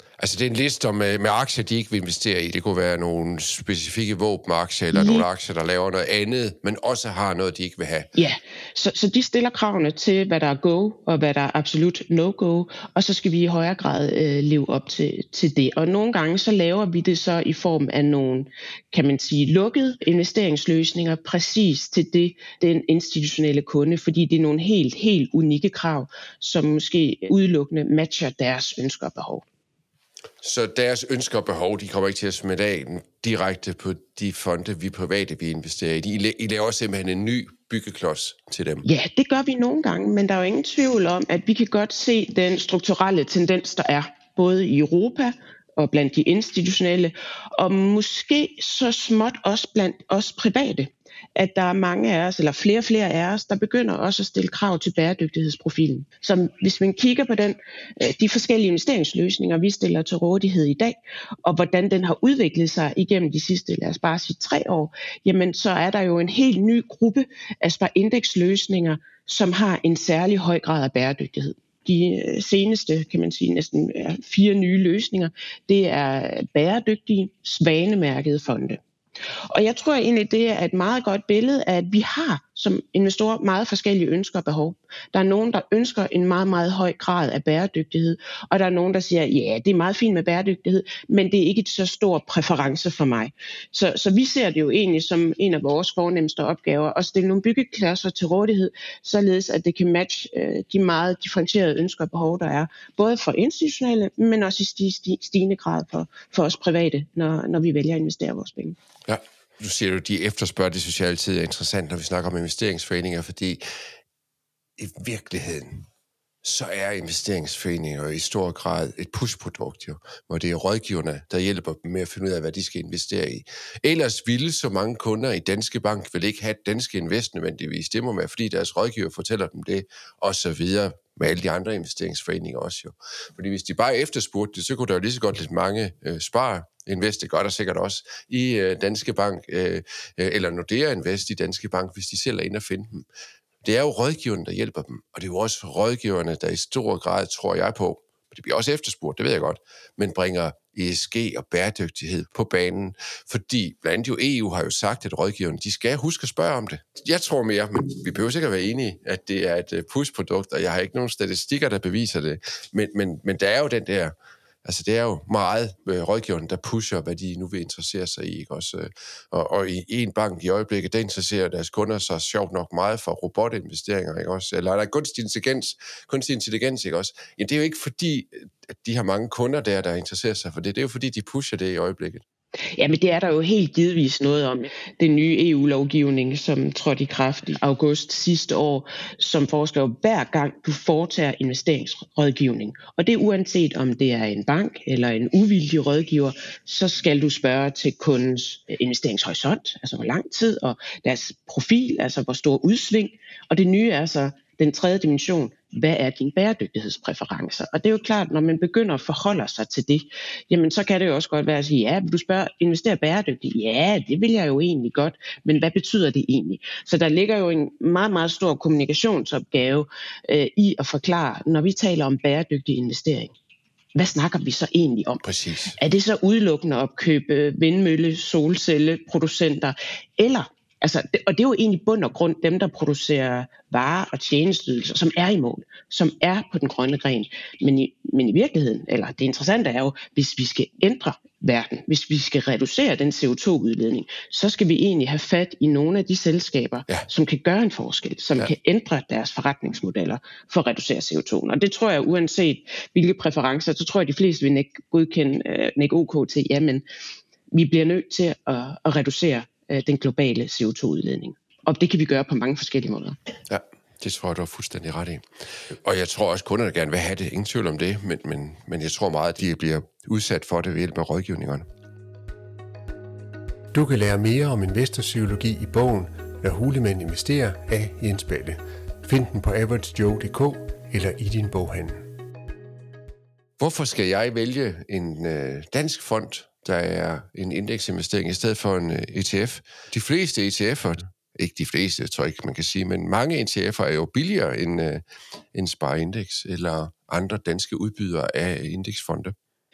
Altså det er en liste med, med aktier, de ikke vil investere i. Det kunne være nogle specifikke våbenaktier, eller ja. nogle aktier, der laver noget andet, men også har noget, de ikke vil have. Ja, Så, så de stiller kravene til, hvad der er go og hvad der er absolut no-go, og så skal vi i højere grad øh, leve op til, til det. Og nogle gange så laver vi det så i form af nogle, kan man sige, lukkede investeringsløsninger præcis til det, den institutionelle kunde, fordi det er nogle helt, helt unikke krav, som måske udelukkende matcher deres ønsker og behov. Så deres ønsker og behov, de kommer ikke til at smitte af direkte på de fonde, vi private vi investerer i. I, I laver simpelthen en ny byggeklods til dem. Ja, det gør vi nogle gange, men der er jo ingen tvivl om, at vi kan godt se den strukturelle tendens, der er, både i Europa og blandt de institutionelle, og måske så småt også blandt os private at der er mange af os, eller flere og flere af os, der begynder også at stille krav til bæredygtighedsprofilen. Så hvis man kigger på den, øh, de forskellige investeringsløsninger, vi stiller til rådighed i dag, og hvordan den har udviklet sig igennem de sidste, lad os bare sige tre år, jamen så er der jo en helt ny gruppe af spareindeksløsninger, som har en særlig høj grad af bæredygtighed de øh, seneste, kan man sige, næsten fire nye løsninger, det er bæredygtige, svanemærkede fonde. Og jeg tror egentlig, det er et meget godt billede af, at vi har som investorer meget forskellige ønsker og behov. Der er nogen, der ønsker en meget, meget høj grad af bæredygtighed, og der er nogen, der siger, ja, det er meget fint med bæredygtighed, men det er ikke et så stor præference for mig. Så, så vi ser det jo egentlig som en af vores fornemmeste opgaver, at stille nogle byggeklasser til rådighed, således at det kan matche øh, de meget differentierede ønsker og behov, der er, både for institutionelle, men også i stigende grad for, for os private, når, når vi vælger at investere vores penge. Ja, du siger jo, de efterspørger, det synes jeg altid er interessant, når vi snakker om investeringsforeninger, fordi i virkeligheden, så er investeringsforeninger jo i stor grad et pushprodukt, jo, hvor det er rådgiverne, der hjælper dem med at finde ud af, hvad de skal investere i. Ellers ville så mange kunder i Danske Bank vil ikke have Danske Invest nødvendigvis. Det må være, fordi deres rådgiver fortæller dem det, og så videre med alle de andre investeringsforeninger også jo. Fordi hvis de bare efterspurgte det, så kunne der jo lige så godt lidt mange øh, spare Invest, det gør der sikkert også i øh, Danske Bank, øh, øh, eller Nordea Invest i Danske Bank, hvis de selv er inde og finde dem. Det er jo rådgiverne, der hjælper dem, og det er jo også rådgiverne, der i stor grad, tror jeg på, det bliver også efterspurgt, det ved jeg godt, men bringer ESG og bæredygtighed på banen, fordi blandt andet jo EU har jo sagt, at rådgiverne, de skal huske at spørge om det. Jeg tror mere, men vi behøver sikkert være enige, at det er et øh, push-produkt, og jeg har ikke nogen statistikker, der beviser det, men, men, men der er jo den der Altså, det er jo meget øh, rådgiverne, der pusher, hvad de nu vil interessere sig i. Ikke? Også, øh, og, og i en bank i øjeblikket, der interesserer deres kunder sig sjovt nok meget for robotinvesteringer, ikke også? Eller der er kunstig intelligens, kunstig intelligens, ikke også? jamen det er jo ikke fordi, at de har mange kunder der, der interesserer sig for det. Det er jo fordi, de pusher det i øjeblikket. Jamen det er der jo helt givetvis noget om. Den nye EU-lovgivning, som trådte i kraft i august sidste år, som foreslår hver gang du foretager investeringsrådgivning. Og det er uanset om det er en bank eller en uvildig rådgiver, så skal du spørge til kundens øh, investeringshorisont, altså hvor lang tid, og deres profil, altså hvor stor udsving. Og det nye er så, den tredje dimension, hvad er din bæredygtighedspræferencer? Og det er jo klart, når man begynder at forholde sig til det, jamen så kan det jo også godt være at sige, ja, du spørger, investere bæredygtigt? Ja, det vil jeg jo egentlig godt, men hvad betyder det egentlig? Så der ligger jo en meget, meget stor kommunikationsopgave øh, i at forklare, når vi taler om bæredygtig investering hvad snakker vi så egentlig om? Præcis. Er det så udelukkende at købe vindmølle, solcelle, producenter, eller Altså, og det er jo egentlig bund og grund dem, der producerer varer og tjenesteydelser, som er i mål, som er på den grønne gren. Men i, men i virkeligheden, eller det interessante er jo, hvis vi skal ændre verden, hvis vi skal reducere den CO2-udledning, så skal vi egentlig have fat i nogle af de selskaber, ja. som kan gøre en forskel, som ja. kan ændre deres forretningsmodeller for at reducere CO2. Og det tror jeg, uanset hvilke præferencer, så tror jeg, de fleste vil ikke godkende, øh, ikke OK til, jamen, vi bliver nødt til at, at reducere øh, den globale CO2-udledning. Og det kan vi gøre på mange forskellige måder. Ja, det tror jeg, du har fuldstændig ret i. Og jeg tror også, at kunderne gerne vil have det. Ingen tvivl om det, men, men, men jeg tror meget, at de bliver udsat for det ved hjælp af rådgivningerne. Du kan lære mere om investorpsykologi i bogen Når hulemænd investerer af Jens Balle. Find den på averagejoe.dk eller i din boghandel. Hvorfor skal jeg vælge en øh, dansk fond, der er en indeksinvestering i stedet for en øh, ETF. De fleste ETF'er, ikke de fleste, tror jeg ikke, man kan sige, men mange ETF'er er jo billigere end, en end Sparindex eller andre danske udbydere af øh, indeksfonde.